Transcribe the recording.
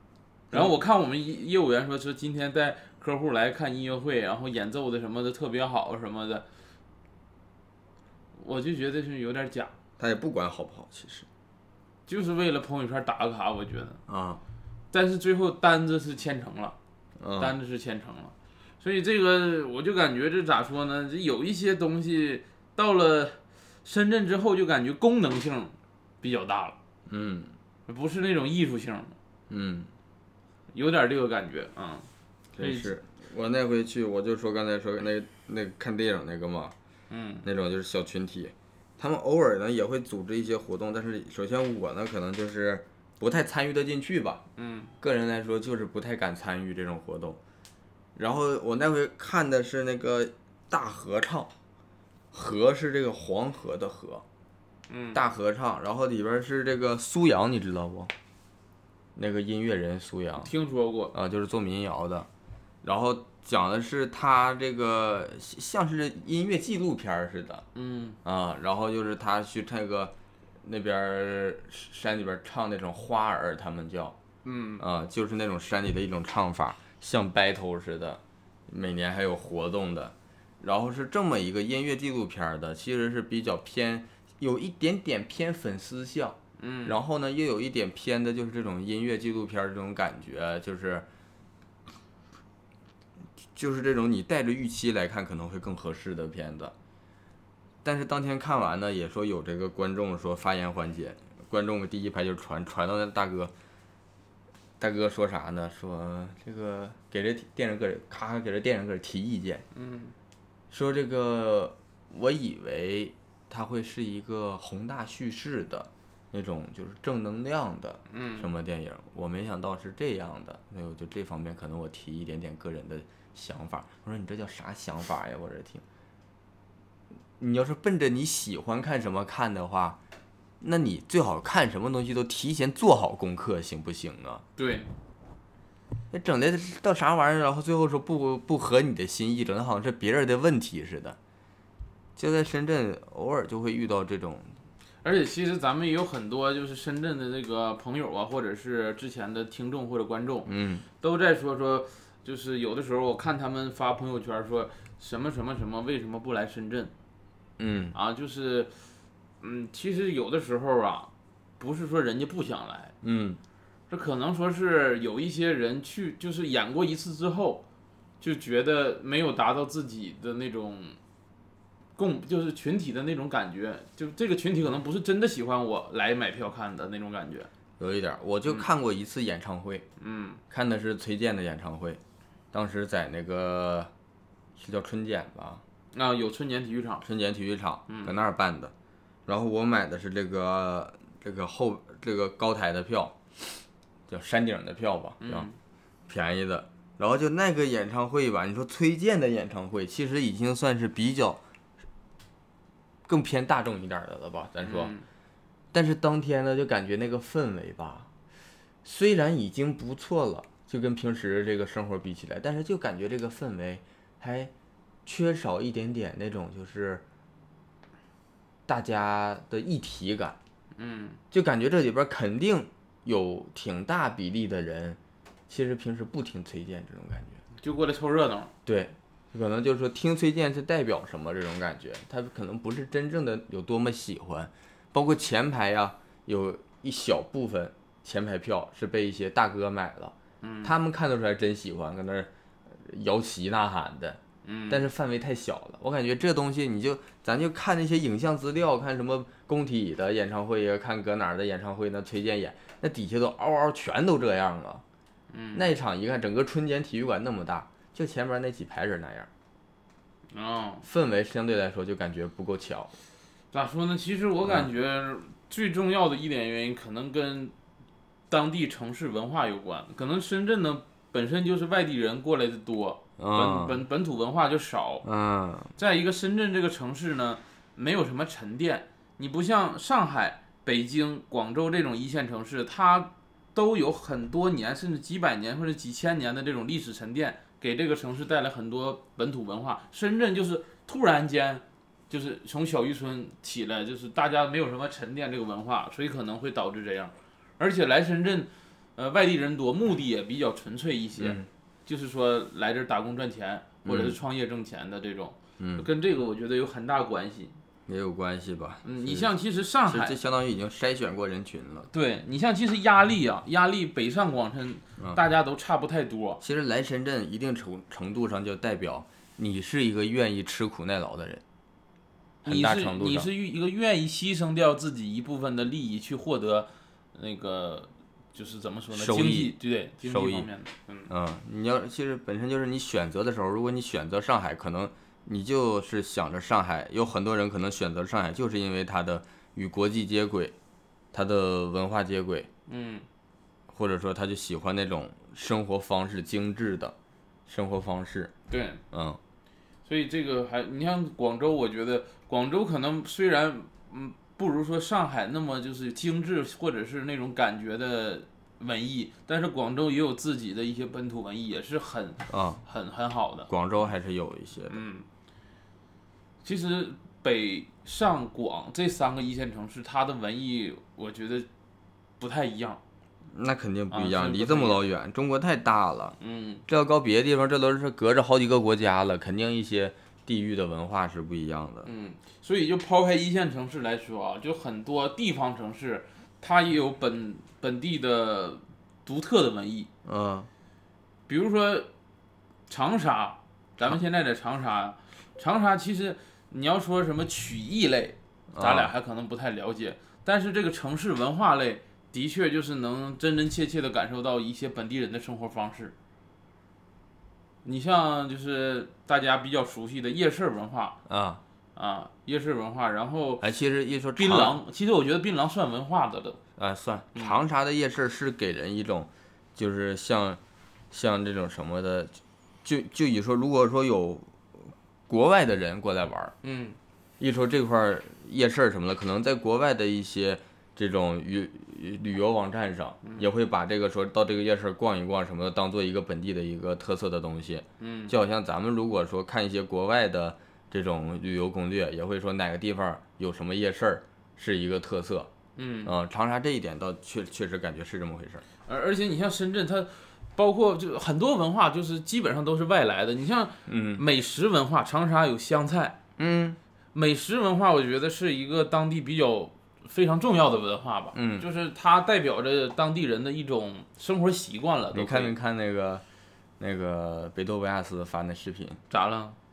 然后我看我们业业务员说说今天带客户来看音乐会，然后演奏的什么的特别好什么的，我就觉得是有点假，他也不管好不好，其实就是为了朋友圈打个卡，我觉得。啊，但是最后单子是签成了。嗯单子是签成了，所以这个我就感觉这咋说呢？这有一些东西到了深圳之后，就感觉功能性比较大了，嗯不是那种艺术性了，嗯，有点这个感觉啊、真是。我那回去，我就说刚才说那那看电影那个嘛，嗯。那种就是小群体，他们偶尔呢也会组织一些活动，但是首先我呢可能就是不太参与得进去吧，嗯个人来说就是不太敢参与这种活动。然后我那回看的是那个大合唱，河是这个黄河的河，嗯大合唱，然后里边是这个苏阳，你知道不？那个音乐人苏阳，听说过，啊，就是做民谣的，然后讲的是他这个像是音乐纪录片儿似的嗯啊，然后就是他去那个那边儿山里边儿唱那种花儿，他们叫，嗯啊，就是那种山里的一种唱法，像 battle 似的，每年还有活动的，然后是这么一个音乐纪录片儿的，其实是比较偏，有一点点偏粉丝向，嗯，然后呢又有一点偏的就是这种音乐纪录片儿这种感觉，就是就是这种你带着预期来看可能会更合适的片子。但是当天看完呢，也说有这个观众说发言环节，观众第一排就传传到那大哥，大哥说啥呢？说这个给这电影个人咔咔给这电影个人提意见，嗯说这个我以为它会是一个宏大叙事的那种，就是正能量的嗯什么电影，我没想到是这样的，所以我就这方面可能我提一点点个人的想法。我说你这叫啥想法呀？我这听，你要是奔着你喜欢看什么看的话，那你最好看什么东西都提前做好功课，行不行啊？对，那整的到啥玩意儿，然后最后说不不合你的心意，整的好像是别人的问题似的。就在深圳，偶尔就会遇到这种，而且其实咱们也有很多就是深圳的这个朋友啊，或者是之前的听众或者观众，嗯都在说说，就是有的时候我看他们发朋友圈说什么什么什么，为什么不来深圳嗯啊？就是，嗯，其实有的时候啊，不是说人家不想来，嗯这可能说是有一些人去就是演过一次之后，就觉得没有达到自己的那种。共就是群体的那种感觉，就这个群体可能不是真的喜欢我来买票看的那种感觉。有一点儿。我就看过一次演唱会，嗯看的是崔健的演唱会，当时在那个是叫春茧吧，啊，有春年体育场，春茧体育场在那儿办的，然后我买的是这个这个后这个高台的票，叫山顶的票吧，叫、嗯便宜的。然后就那个演唱会吧，你说崔健的演唱会，其实已经算是比较更偏大众一点儿的了吧，咱说。嗯但是当天呢，就感觉那个氛围吧，虽然已经不错了，就跟平时这个生活比起来，但是就感觉这个氛围还缺少一点点那种就是大家的一体感。嗯，就感觉这里边儿肯定有挺大比例的人，其实平时不听崔健这种感觉。就过来凑热闹。对，可能就是说听崔健是代表什么这种感觉，他可能不是真正的有多么喜欢。包括前排呀、有一小部分前排票是被一些大哥买了，嗯他们看得出来真喜欢，搁那儿呃摇旗呐喊的。嗯，但是范围太小了，我感觉这东西你就咱就看那些影像资料，看什么工体的演唱会呀，看搁哪儿的演唱会，那崔健演那底下都嗷嗷全都这样啊。嗯那一场一看，整个春间体育馆那么大，就前面那几排人那样，啊、氛围相对来说就感觉不够强。咋说呢？其实嗯我感觉最重要的一点原因，可能跟当地城市文化有关。可能深圳呢本身就是外地人过来的多，本嗯本本土文化就少。嗯再一个，深圳这个城市呢，没有什么沉淀。你不像上海、北京、广州这种一线城市，它都有很多年，甚至几百年或者几千年的这种历史沉淀，给这个城市带来很多本土文化。深圳就是突然间，就是从小渔村起来，就是大家没有什么沉淀这个文化，所以可能会导致这样。而且来深圳，呃，外地人多，目的也比较纯粹一些，嗯就是说来这儿打工赚钱，或者是嗯创业挣钱的这种。嗯，跟这个我觉得有很大关系。也有关系吧。嗯，是你像其实上这海这，相当于已经筛选过人群了。对你像其实压力啊，压力北上广深嗯大家都差不太多。其实来深圳一定程程度上就代表你是一个愿意吃苦耐劳的人，很你大是程度你上。是一个愿意牺牲掉自己一部分的利益去获得那个就是怎么说呢？收益经济对经济收方益面的，嗯，嗯，你要其实本身就是你选择的时候，如果你选择上海，可能你就是想着上海。有很多人可能选择上海，就是因为它的与国际接轨，它的文化接轨，嗯，或者说他就喜欢那种生活方式精致的生活方式。对。嗯，所以这个还你像广州，我觉得广州可能虽然嗯不如说上海那么就是精致或者是那种感觉的文艺，但是广州也有自己的一些本土文艺，也是很啊、很很好的。广州还是有一些的。嗯，其实北上广这三个一线城市，它的文艺我觉得不太一样。那肯定不啊一样，是不离这太么一样老远，中国太大了。嗯，这要搁别的地方，这都是隔着好几个国家了，肯定一些地域的文化是不一样的。嗯，所以就抛开一线城市来说啊，就很多地方城市，它也有本本地的独特的文艺，嗯，比如说长沙，咱们现在在长沙，长沙其实你要说什么曲艺类，咱俩啊还可能不太了解，但是这个城市文化类。的确，就是能真真切切的感受到一些本地人的生活方式。你像就是大家比较熟悉的夜市文化啊，啊，夜市文化，然后哎，其实一说槟长榔，嗯其实我觉得槟榔算文化的了。啊，算长沙的夜市是给人一种，就是像像这种什么的，就就以说，如果说有国外的人过来玩儿，嗯一说这块儿夜市什么的，可能在国外的一些这种旅旅游网站上，也会把这个说到这个夜市逛一逛什么的，当做一个本地的一个特色的东西。嗯就好像咱们如果说看一些国外的这种旅游攻略，也会说哪个地方有什么夜市儿是一个特色。嗯，嗯，长沙这一点倒确确实感觉是这么回事儿。而而且你像深圳，它包括就很多文化，就是基本上都是外来的。你像嗯美食文化，长沙有湘菜，嗯美食文化我觉得是一个当地比较非常重要的文化吧。嗯，就是它代表着当地人的一种生活习惯了。你都可看以没看那个那个北斗维亚斯发那视频？咋了？